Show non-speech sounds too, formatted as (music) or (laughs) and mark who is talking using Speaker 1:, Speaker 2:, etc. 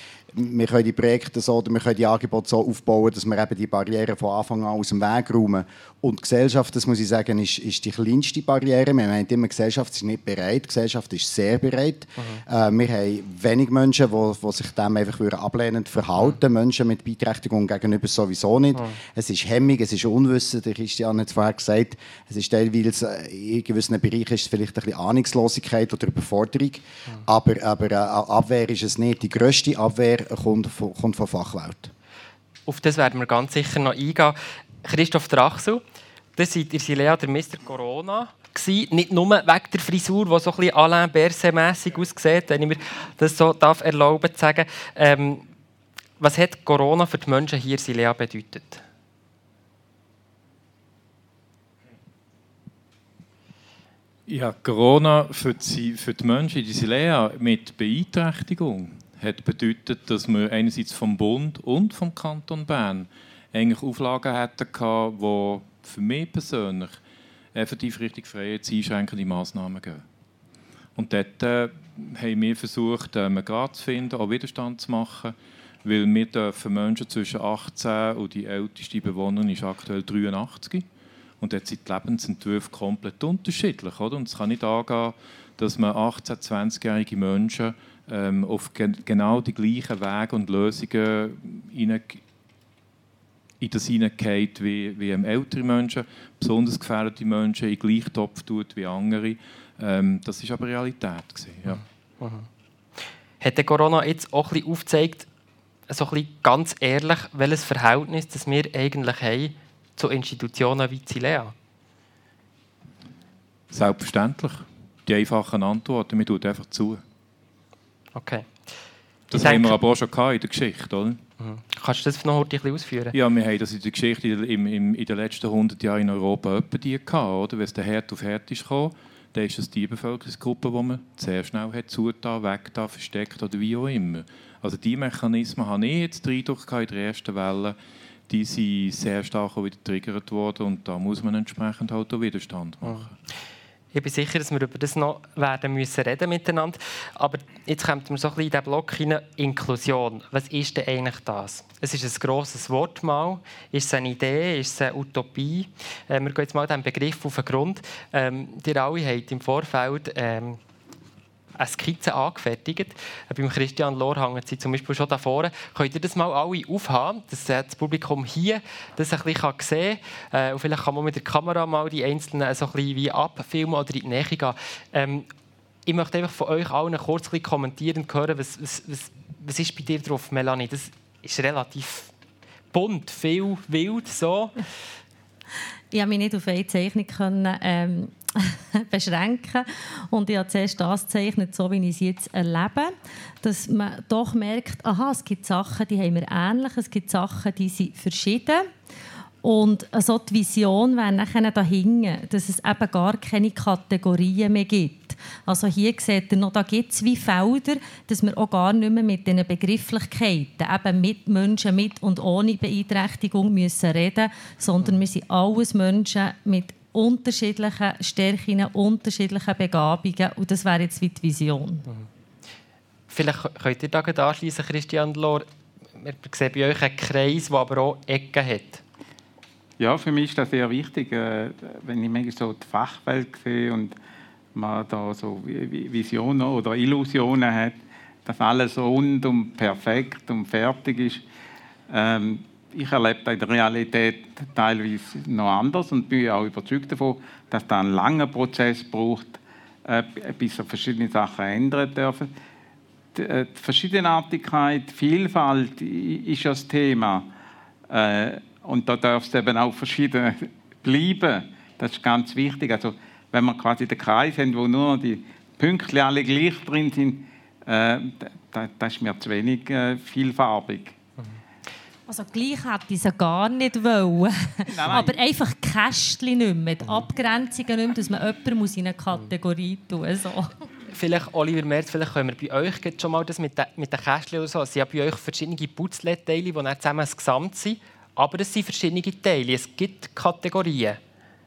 Speaker 1: wir können die Projekte so oder wir können die Angebote so aufbauen, dass wir eben die Barrieren von Anfang an aus dem Weg räumen. Und die Gesellschaft, das muss ich sagen, ist, ist die kleinste Barriere. Wir meinen immer, die Gesellschaft ist nicht bereit. Die Gesellschaft ist sehr bereit. Mhm. Äh, wir haben wenig Menschen, die, die sich dem einfach ablehnend verhalten mhm. Menschen mit Beeinträchtigung gegenüber sowieso nicht. Mhm. Es ist Hemmung, es ist Unwissen. Der Christian hat vorher gesagt, es ist teilweise äh, in gewissen Bereichen ist vielleicht ein bisschen Ahnungslosigkeit oder Überforderung. Aber, aber äh, Abwehr ist es nicht. Die grösste Abwehr kommt von, kommt von Fachwelt.
Speaker 2: Auf das werden wir ganz sicher noch eingehen. Christoph Drachsel, das seid ihr Silea der Mr. Corona. Gewesen. Nicht nur wegen der Frisur, die so ein bisschen Alain Berset-mässig aussieht, wenn ich mir das so darf erlauben zu sagen. Ähm, was hat Corona für die Menschen hier Silea bedeutet?
Speaker 3: Ja, Corona für die, für die Menschen in Silea mit Beeinträchtigung hat bedeutet, dass wir einerseits vom Bund und vom Kanton Bern eigentlich Auflagen hatten, die für mich persönlich effektiv richtig freiheitseinschränkende Massnahmen geben. Und dort äh, haben wir versucht, äh, einen Grad zu finden, auch Widerstand zu machen, weil wir dürfen Menschen zwischen 18 und die älteste Bewohnerin ist aktuell 83. Und dort sind die Lebensentwürfe komplett unterschiedlich. Oder? Und es kann nicht angehen, dass man 18-, 20-jährige Menschen ähm, auf gen genau die gleichen Wege und Lösungen in, in das hineingeht wie, wie ältere Menschen, besonders gefährdete Menschen in den gleichen Topf tut wie andere. Ähm, das war aber Realität. Gewesen, ja. Mhm.
Speaker 2: Hat der Corona jetzt auch ein bisschen aufgezeigt, so ein bisschen ganz ehrlich, welches Verhältnis das wir eigentlich haben zu Institutionen wie Zilea?
Speaker 3: Selbstverständlich. Die einfachen Antworten, wir tun einfach zu.
Speaker 2: Okay.
Speaker 3: Das ich haben denke, wir aber auch schon in der Geschichte, oder?
Speaker 2: Mhm. Kannst du das noch ein bisschen ausführen?
Speaker 3: Ja, wir haben das in der Geschichte in, in, in den letzten 100 Jahren in Europa etwa die gehabt, oder? Wenn es der Herd auf Herd ist gekommen, dann ist es die Bevölkerungsgruppe, die man sehr schnell hat zugetan, weggetan, versteckt oder wie auch immer. Also die Mechanismen habe ich jetzt den Eindruck in der ersten Welle, die sind sehr stark auch wieder getriggert worden und da muss man entsprechend halt auch Widerstand machen. Mhm.
Speaker 2: Ich bin sicher, dass wir über das noch werden müssen reden miteinander. Aber jetzt kommt mir so ein in diesen Block hinein, Inklusion. Was ist denn eigentlich das? Es ist ein grosses Wort mal. Ist es eine Idee? Ist es eine Utopie? Äh, wir gehen jetzt mal diesem Begriff auf den Grund. Ähm, ihr alle habt im Vorfeld ähm, eine Skizze angefertigt. Äh, beim Christian Lohr hängen sie zum Beispiel schon da vorne. Könnt ihr das mal alle aufhaben, dass das Publikum hier das ein bisschen sehen kann? Äh, und vielleicht kann man mit der Kamera mal die einzelnen so ein bisschen wie abfilmen oder in die Nähe gehen. Ähm, ich möchte einfach von euch allen kurz ein kommentieren und hören, was, was, was, was ist bei dir drauf, Melanie? Das ist relativ bunt, viel wild so. (laughs)
Speaker 4: Ich konnte mich nicht auf eine Zeichnung können, ähm, (laughs) beschränken. Und ich habe zuerst das gezeichnet, so wie ich es jetzt erlebe. Dass man doch merkt, aha, es gibt Sachen, die haben wir ähnlich, es gibt Sachen, die sind verschieden. Und so die Vision wäre nachher dahinter, dass es eben gar keine Kategorien mehr gibt. Also hier seht ihr noch, da gibt es wie Felder, dass wir auch gar nicht mehr mit diesen Begrifflichkeiten, eben mit Menschen mit und ohne Beeinträchtigung müssen reden, sondern wir sind alles Menschen mit unterschiedlichen Stärken, unterschiedlichen Begabungen. Und das wäre jetzt wie die Vision. Mhm.
Speaker 2: Vielleicht könnt ihr da anschließen, Christian Lohr. Wir sehen bei euch einen Kreis, der aber auch Ecken hat.
Speaker 5: Ja, für mich ist das sehr wichtig, äh, wenn ich manchmal so die Fachwelt sehe und man da so Visionen oder Illusionen hat, dass alles rund und perfekt und fertig ist. Ähm, ich erlebe das in der Realität teilweise noch anders und bin auch überzeugt davon, dass da einen langen Prozess braucht, äh, bis sich verschiedene Sachen ändern dürfen. Die, äh, die Verschiedenartigkeit, Vielfalt ist ja das Thema. Äh, und da darf es eben auch verschieden (laughs) bleiben. Das ist ganz wichtig. Also, wenn wir quasi den Kreis haben, wo nur die Pünktchen alle gleich drin sind, das, das ist mir zu wenig vielfarbig.
Speaker 4: Also gleich hätte ich sie gar nicht wollen. (laughs) Nein, nein. Aber einfach Kästchen nicht mehr, die Abgrenzungen nicht mehr, dass man jemanden in eine Kategorie tun muss. So.
Speaker 2: Vielleicht, Oliver Merz, vielleicht können wir bei euch schon mal das mit den, mit den Kästchen oder so. Es sind ja bei euch verschiedene Putzleteile, die dann zusammen ein Gesamt sind. Aber es sind verschiedene Teile. Es gibt Kategorien.